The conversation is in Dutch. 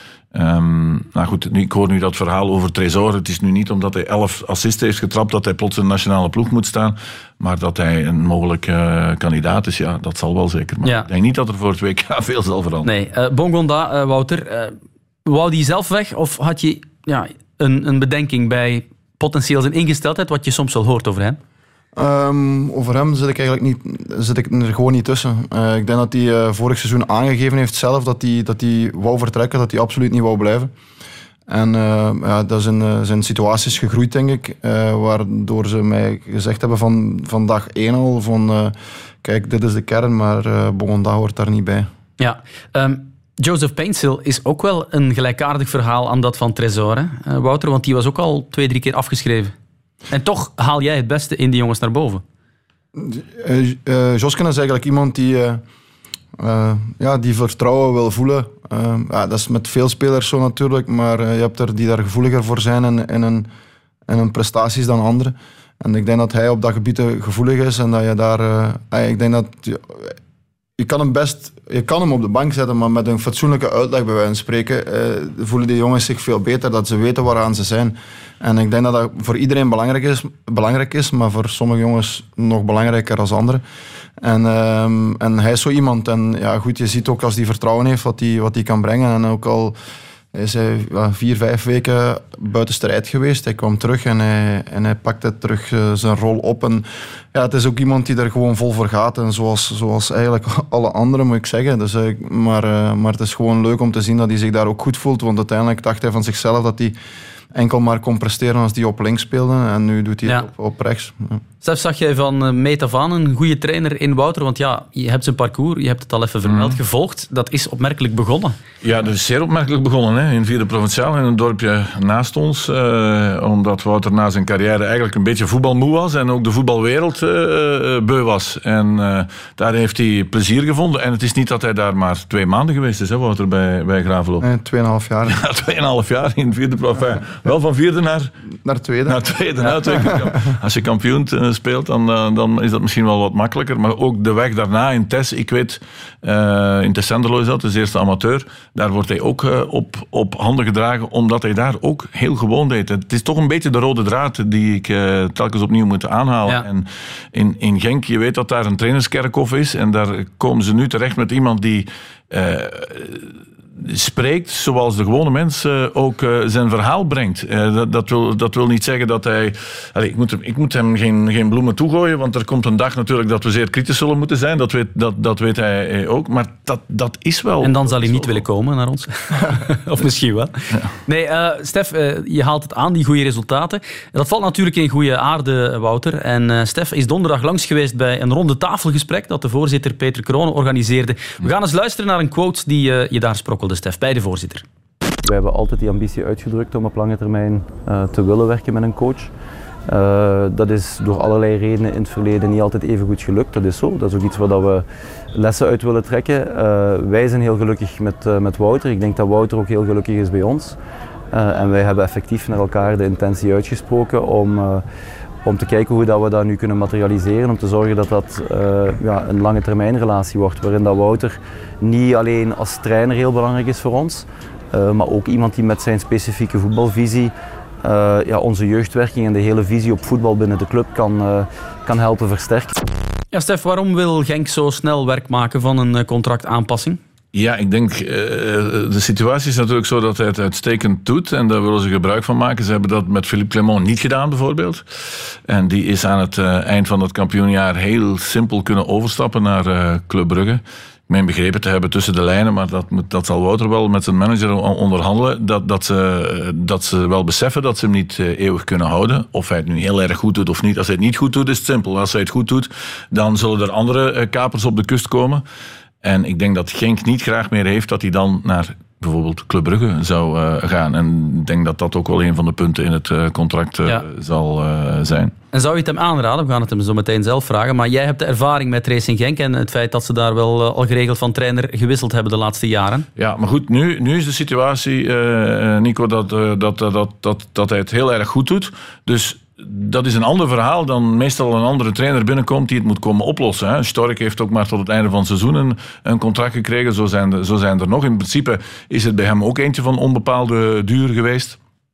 Um, nou goed, ik hoor nu dat verhaal over Tresor. Het is nu niet omdat hij elf assisten heeft getrapt dat hij plots in de nationale ploeg moet staan. Maar dat hij een mogelijke uh, kandidaat is, ja, dat zal wel zeker. Maar ja. ik denk niet dat er voor het WK veel zal veranderen. Nee, uh, Bongonda, uh, Wouter, wou die zelf weg of had je ja, een, een bedenking bij potentieel zijn ingesteldheid, wat je soms wel hoort over hem? Um, over hem zit ik eigenlijk niet, zit ik er gewoon niet tussen. Uh, ik denk dat hij uh, vorig seizoen aangegeven heeft zelf dat hij, dat wou vertrekken, dat hij absoluut niet wou blijven. En uh, ja, dat in zijn situaties gegroeid, denk ik. waardoor ze mij gezegd hebben van, van dag één al van... kijk, dit is de kern, maar uh, hoort daar niet bij. Ja, um, Joseph Paintsil is ook wel een gelijkaardig verhaal aan dat van Tresor? Wouter? Want die was ook al twee, drie keer afgeschreven. En toch haal jij het beste in die jongens naar boven. Uh, is eigenlijk iemand die, uh, ja, die vertrouwen wil voelen. ja, dat is met veel spelers zo natuurlijk, maar je hebt er die daar gevoeliger voor zijn in, in, in hun prestaties dan anderen. En ik denk dat hij op dat gebied gevoelig is en dat je daar... ik denk dat... Je kan, hem best, je kan hem op de bank zetten, maar met een fatsoenlijke uitleg bij wijze van spreken voelen die jongens zich veel beter, dat ze weten waaraan ze zijn. En ik denk dat dat voor iedereen belangrijk is, belangrijk is maar voor sommige jongens nog belangrijker dan anderen. En, um, en hij is zo iemand. En ja, goed, je ziet ook als hij vertrouwen heeft wat hij wat kan brengen. En ook al is hij ja, vier, vijf weken buiten strijd geweest. Hij kwam terug en hij, en hij pakte terug uh, zijn rol op. En ja, het is ook iemand die er gewoon vol voor gaat. En zoals, zoals eigenlijk alle anderen, moet ik zeggen. Dus, uh, maar, maar het is gewoon leuk om te zien dat hij zich daar ook goed voelt. Want uiteindelijk dacht hij van zichzelf dat hij enkel maar kon presteren als die op links speelde. En nu doet hij het op, op rechts. Ja. Stef, zag jij van uh, meet af aan een goede trainer in Wouter? Want ja, je hebt zijn parcours, je hebt het al even vermeld, mm. gevolgd. Dat is opmerkelijk begonnen. Ja, dat is zeer opmerkelijk begonnen. Hè? In Vierde Provinciaal, in een dorpje naast ons. Uh, omdat Wouter na zijn carrière eigenlijk een beetje voetbalmoe was. En ook de voetbalwereld uh, beu was. En daar heeft hij plezier gevonden. En het is niet dat hij daar maar twee maanden geweest is, hè, Wouter, bij, bij Gravenlo. Nee, tweeënhalf jaar. Ja, tweeënhalf jaar in Vierde Provinciaal. Wel van vierde naar... Naar tweede. Naar tweede. Ja. tweede. Als je kampioen speelt, dan, uh, dan is dat misschien wel wat makkelijker. Maar ook de weg daarna in Tess, ik weet, uh, in Tessenderlo is dat, de eerste amateur, daar wordt hij ook uh, op, op handen gedragen, omdat hij daar ook heel gewoon deed. Het is toch een beetje de rode draad die ik telkens opnieuw moet aanhalen. Ja. En in, in Genk, je weet dat daar een trainerskerkhof is, en daar komen ze nu terecht met iemand die spreekt zoals de gewone mens uh, ook uh, zijn verhaal brengt. Uh, dat, dat, wil, dat wil niet zeggen dat hij... Allez, ik, moet hem, ik moet hem geen, geen bloemen toegooien, want er komt een dag natuurlijk dat we zeer kritisch zullen moeten zijn. Dat weet, dat, dat weet hij ook. Maar dat, dat is wel... En dan zal hij niet willen komen naar ons. of misschien wel. Ja. Nee, Stef, je haalt het aan, die goede resultaten. Dat valt natuurlijk in goede aarde, Wouter. En Stef is donderdag langs geweest bij een ronde tafelgesprek dat de voorzitter Peter Kroon organiseerde. We gaan eens luisteren naar een quote die je daar sprokkelde. Stef, bij de voorzitter. We hebben altijd die ambitie uitgedrukt om op lange termijn uh, te willen werken met een coach. Uh, dat is door allerlei redenen in het verleden niet altijd even goed gelukt. Dat is zo. Dat is ook iets waar we lessen uit willen trekken. Uh, wij zijn heel gelukkig met, met Wouter. Ik denk dat Wouter ook heel gelukkig is bij ons. en wij hebben effectief naar elkaar de intentie uitgesproken om om te kijken hoe dat we dat nu kunnen materialiseren, om te zorgen dat dat uh, ja, een lange termijn relatie wordt, waarin dat Wouter niet alleen als trainer heel belangrijk is voor ons, uh, maar ook iemand die met zijn specifieke voetbalvisie uh, ja, onze jeugdwerking en de hele visie op voetbal binnen de club kan, kan helpen versterken. Ja, Stef, waarom wil Genk zo snel werk maken van een contractaanpassing? Ja, ik denk, uh, de situatie is natuurlijk zo dat hij het uitstekend doet en daar willen ze gebruik van maken. Ze hebben dat met Philippe Clement niet gedaan bijvoorbeeld. En die is aan het uh, eind van het kampioenjaar heel simpel kunnen overstappen naar Club Brugge. Meen begrepen te hebben tussen de lijnen, maar dat, dat zal Wouter wel met zijn manager onderhandelen. Dat, dat, ze, dat ze wel beseffen dat ze hem niet eeuwig kunnen houden. Of hij het nu heel erg goed doet of niet. Als hij het niet goed doet, is het simpel. Als hij het goed doet, dan zullen er andere kapers op de kust komen. En ik denk dat Genk niet graag meer heeft dat hij dan naar bijvoorbeeld Club Brugge zou uh, gaan. En ik denk dat dat ook wel een van de punten in het uh, contract uh, ja. zal zijn. En zou je het hem aanraden? We gaan het hem zo meteen zelf vragen. Maar jij hebt de ervaring met Racing Genk en het feit dat ze daar wel al geregeld van trainer gewisseld hebben de laatste jaren. Ja, maar goed, nu, nu is de situatie, Nico, dat, dat, dat, dat, dat hij het heel erg goed doet. Dus dat is een ander verhaal dan meestal een andere trainer binnenkomt die het moet komen oplossen. Hè. Stork heeft ook maar tot het einde van het seizoen een, een contract gekregen. Zo zijn, er, zo zijn er nog. In principe is het bij hem ook eentje van onbepaalde duur geweest.